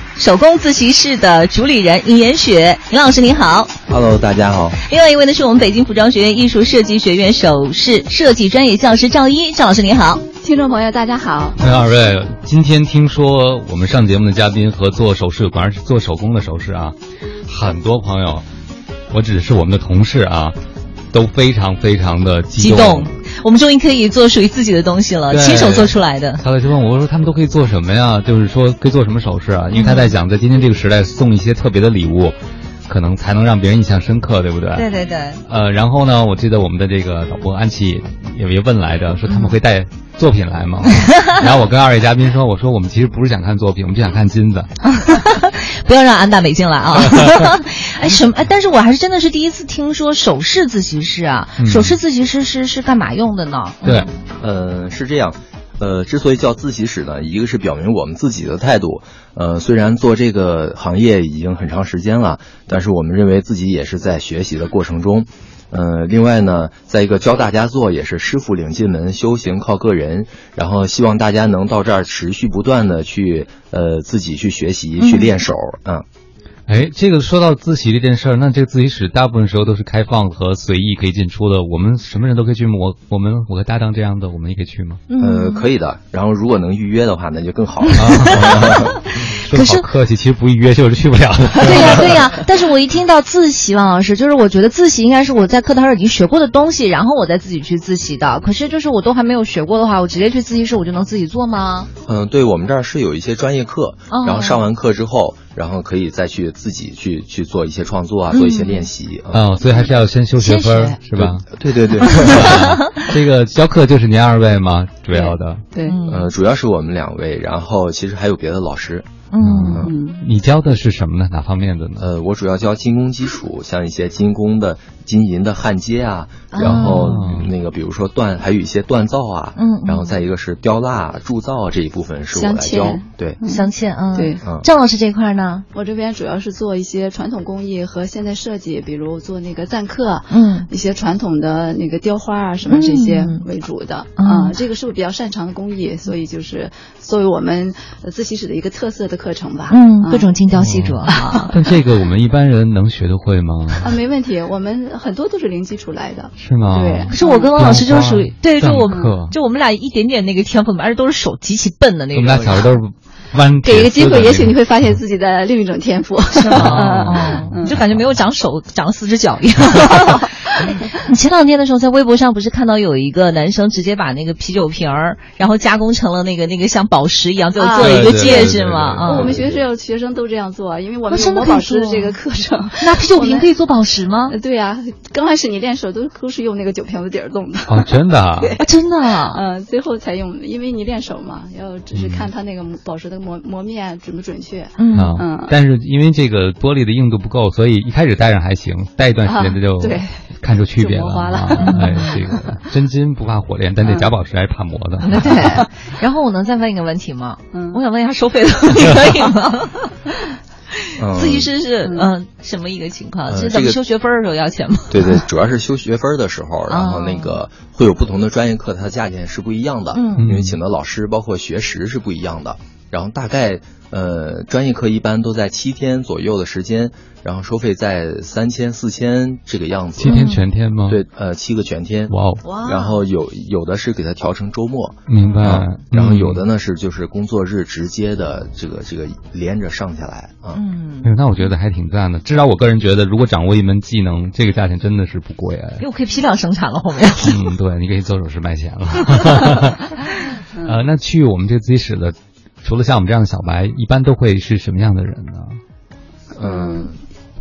手工自习室的主理人尹延雪，尹老师您好。 Hello，大家好。另外一位呢是我们北京服装学院艺术设计学院首饰设计专业教师赵一，赵老师您好。听众朋友，大家好。那哎二位，今天听说我们上节目的嘉宾和做首饰有关，是做手工的首饰啊，很多朋友，我只是我们的同事啊，都非常非常的激动。激动我们终于可以做属于自己的东西了，亲手做出来的。他来就问我说：“他们都可以做什么呀？就是说可以做什么首饰啊？”因为他在讲，在今天这个时代送一些特别的礼物。可能才能让别人印象深刻，对不对？对对对。呃，然后呢，我记得我们的这个导播安琪也也问来着，说他们会带作品来 吗？然后我跟二位嘉宾说，我说我们其实不是想看作品，我们就想看金 子。 不要让安大美进来啊！哎，什么？哎，但是我还是真的是第一次听说首饰自习室啊，嗯、首饰自习室是是干嘛用的呢？对，呃，是这样。呃，之所以叫自习室呢，一个是表明我们自己的态度。呃，虽然做这个行业已经很长时间了，但是我们认为自己也是在学习的过程中。呃，另外呢，在一个教大家做也是师傅领进门，修行靠个人。然后希望大家能到这儿持续不断的去呃自己去学习去练手啊。哎、嗯，这个说到自习这件事儿，那这个自习室大部分时候都是开放和随意可以进出的，我们什么人都可以去吗？我我们我和搭档这样的，我们也可以去 吗？嗯啊呃，可以的。然后如果能预约的话，那就更好了。可是客气，其实不预约就是去不 了了。对呀、啊，对呀、啊。但是我一听到自习，王老师，就是我觉得自习应该是我在课堂上已经学过的东西，然后我再自己去自习的。可是就是我都还没有学过的话，我直接去自习室，我就能自己做吗？嗯、呃，对我们这儿是有一些专业课，哦然后上完课之后，然后可以再去自己去去做一些创作啊，做一些练习啊、嗯哦。所以还是要先修学分，是吧？对对 对。 这个教课就是您二位吗？主要的。对。呃，主要是我们两位，然后其实还有别的老师。嗯，你教的是什么呢？哪方面的呢？呃，我主要教金工基础，像一些金工的、金银的焊接啊，然后、哦、那个比如说锻，还有一些锻造啊，嗯，然后再一个是雕蜡、铸造啊这一部分是我来教，对，镶嵌啊，对。郑老师这块呢，嗯我这边主要是做一些传统工艺和现代设计，比如做那个錾刻，嗯，一些传统的那个雕花啊什么这些为主的嗯啊，这个是我比较擅长的工艺，所以就是作为我们呃自习室的一个特色的。课程吧，嗯，各种精雕细琢 啊。但这个我们一般人能学得会吗？啊，没问题，我们很多都是零基础来的，是吗？对。 可是我跟王老师就是属于，对，就我们，就我们俩一点点那个天赋，而且都是手极其笨的那种。我们俩小时候都是弯。给一个机会，也许你会发现自己的另一种天赋， 是哦吗？嗯嗯，就感觉没有长手，长了四只脚一样。 你前两天的时候在微博上不是看到有一个男生直接把那个啤酒瓶儿，然后加工成了那个那个像宝石一样，最后做了一个戒指哦吗？啊， 我们学校学生都这样做，因为我们有磨宝石的这个课程。 拿啊啤酒瓶可以做宝石吗？对呀，刚开始你练手都都是用那个酒瓶子底儿弄的。哦，真的？对，啊真的。嗯，最后才用，因为你练手嘛，要只嗯是看它那个宝石的磨磨面准不准确。嗯嗯。但是因为这个玻璃的硬度不够，所以一开始戴上还行，戴一段时间它就啊对。看出区别了，了啊、哎，这个真金不怕火炼，但这假宝石还是怕磨 的。嗯对，然后我能再问一个问题吗？嗯，我想问一下收费的问题可以 吗？自习室是嗯什么一个情呃况？是咱们修学分的时候要钱吗？对对，主要是修学分的时候，然后那个会有不同的专业课，它的价钱是不一样的，因为请的老师包括学时是不一样的。然后大概呃专业课一般都在七天左右的时间，然后收费在三千四千这个样子。七天全天吗？对，呃七个全天。哇哦！然后有有的是给它调成周末，明白。啊嗯然后有的呢是就是工作日直接的这个这个连着上下来啊。嗯，哎那我觉得还挺赞的。至少我个人觉得，如果掌握一门技能，这个价钱真的是不贵哎。因为我可以批量生产了后 面。嗯，对，你可以做首饰卖钱了。 呃，那去我们这自习室的。除了像我们这样的小白，一般都会是什么样的人呢？嗯，